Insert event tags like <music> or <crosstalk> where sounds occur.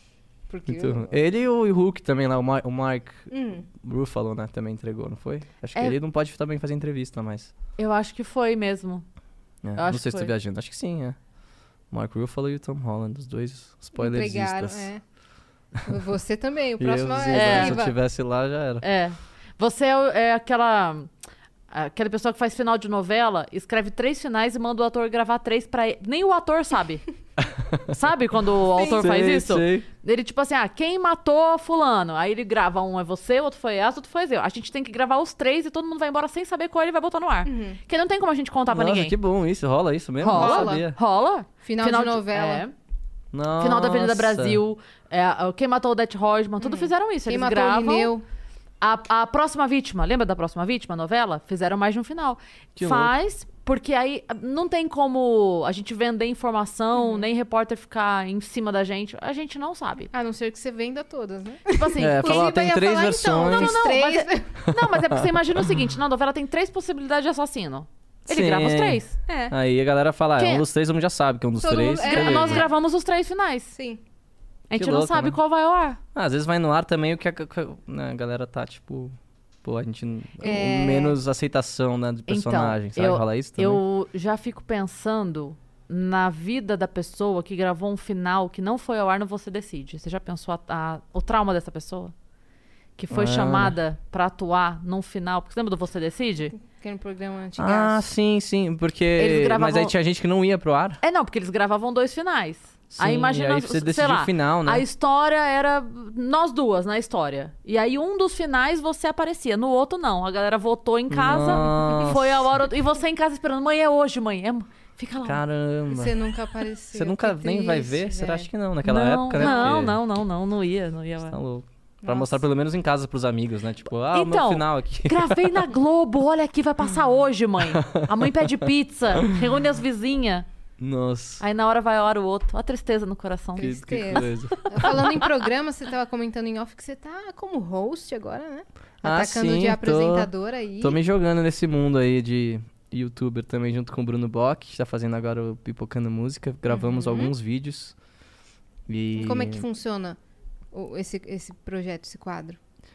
Porque Muito eu- ruim. Ele e o Hulk também lá, o, Mar- o Mark Hum. Ruffalo, né? Também entregou, não foi? Acho É. que ele não pode também fazer entrevista mais. Eu acho que foi mesmo. É, acho Não sei que se foi. tô viajando. Acho que sim, é. O Mark Ruffalo e o Tom Holland, os dois Entregaram, spoileristas. é. Você também, o E eu, próximo Ziba, é, se eu Ziva. tivesse lá, já era. É. Você é, o- é aquela. Aquela pessoa que faz final de novela, escreve três finais e manda o ator gravar três pra ele. Nem o ator <laughs> sabe. sabe quando É, o autor Sei, faz isso? sei. Ele, tipo assim, ah, quem matou Fulano? Aí ele grava um é você, outro foi essa, outro foi eu. A gente tem que gravar os três e todo mundo vai embora sem saber qual ele vai botar no ar. Uhum. Porque não tem como a gente contar pra Nossa, ninguém. que bom isso. Rola isso mesmo? Rola. Não sabia. Rola? Final, de novela. é. Nossa. Final da Avenida Brasil, é, a- quem matou o Det Rodman, tudo fizeram isso. Uhum. Quem Eles matou gravam. o Lineu? A, a próxima vítima, lembra da próxima vítima, novela? Fizeram mais de um final. Que Faz, porque aí não tem como a gente vender Uhum. informação, nem repórter ficar em cima da gente. A gente não sabe. <laughs> A não ser que você venda todas, né? Tipo assim. É, O falar, Ziva tem ia três falar, versões. Então, Não, não, não, mas três... é- Não, mas é porque você imagina o seguinte: na novela tem três possibilidades de assassino. Ele Sim. grava os três. É, Aí a galera fala, ah, Quem? um dos três, um já sabe que é um dos Todo três. mundo- é, beleza. Nós gravamos os três finais. sim. A gente Que não louco, sabe né? qual vai ao ar. Ah, às vezes vai no ar também o que a, que a- né, a galera tá, tipo... Pô, a gente... n- É. Menos aceitação, né, do personagem. Então, sabe eu- rolar isso também? Eu já fico pensando na vida da pessoa que gravou um final que não foi ao ar no Você Decide. Você já pensou a- a- o trauma dessa pessoa? Que foi Ah. chamada pra atuar num final. Porque você lembra do Você Decide? Que era um programa antigo. Ah, sim, sim. Porque... Eles gravavam- Mas aí tinha gente que não ia pro ar. É, não, porque eles gravavam dois finais. Sim, aí imagina, e aí você sei decidiu lá, o final, né? a história era nós duas na história. E aí um dos finais você aparecia, no outro não. A galera votou em casa, Nossa. foi ao ar. E você em casa esperando, mãe, é hoje, mãe. É... Fica lá. Caramba. Você nunca apareceu. Você nunca que nem vai triste, é. ver? Você velho. acha que não, naquela não, época, né? Não, Porque não, não, não, não ia, não ia. Você lá. tá louco. Pra mostrar pelo menos em casa pros amigos, né? Tipo, ah, o meu Então, final aqui. Gravei na Globo, olha aqui, vai passar hoje, mãe. A mãe pede pizza, reúne as vizinhas. <laughs> Nossa. Aí na hora vai a hora o outro. Ó, a tristeza no coração. que- que tristeza. coisa. Tá Falando em programa, você tava comentando em off que você tá como host agora, né? Ah, Atacando sim, de tô- apresentadora aí. Tô me jogando nesse mundo aí de youtuber também, junto com o Bruno Bock, que tá fazendo agora o Pipocando Música. Gravamos alguns vídeos. E... Como é que funciona o- esse, esse projeto, esse quadro?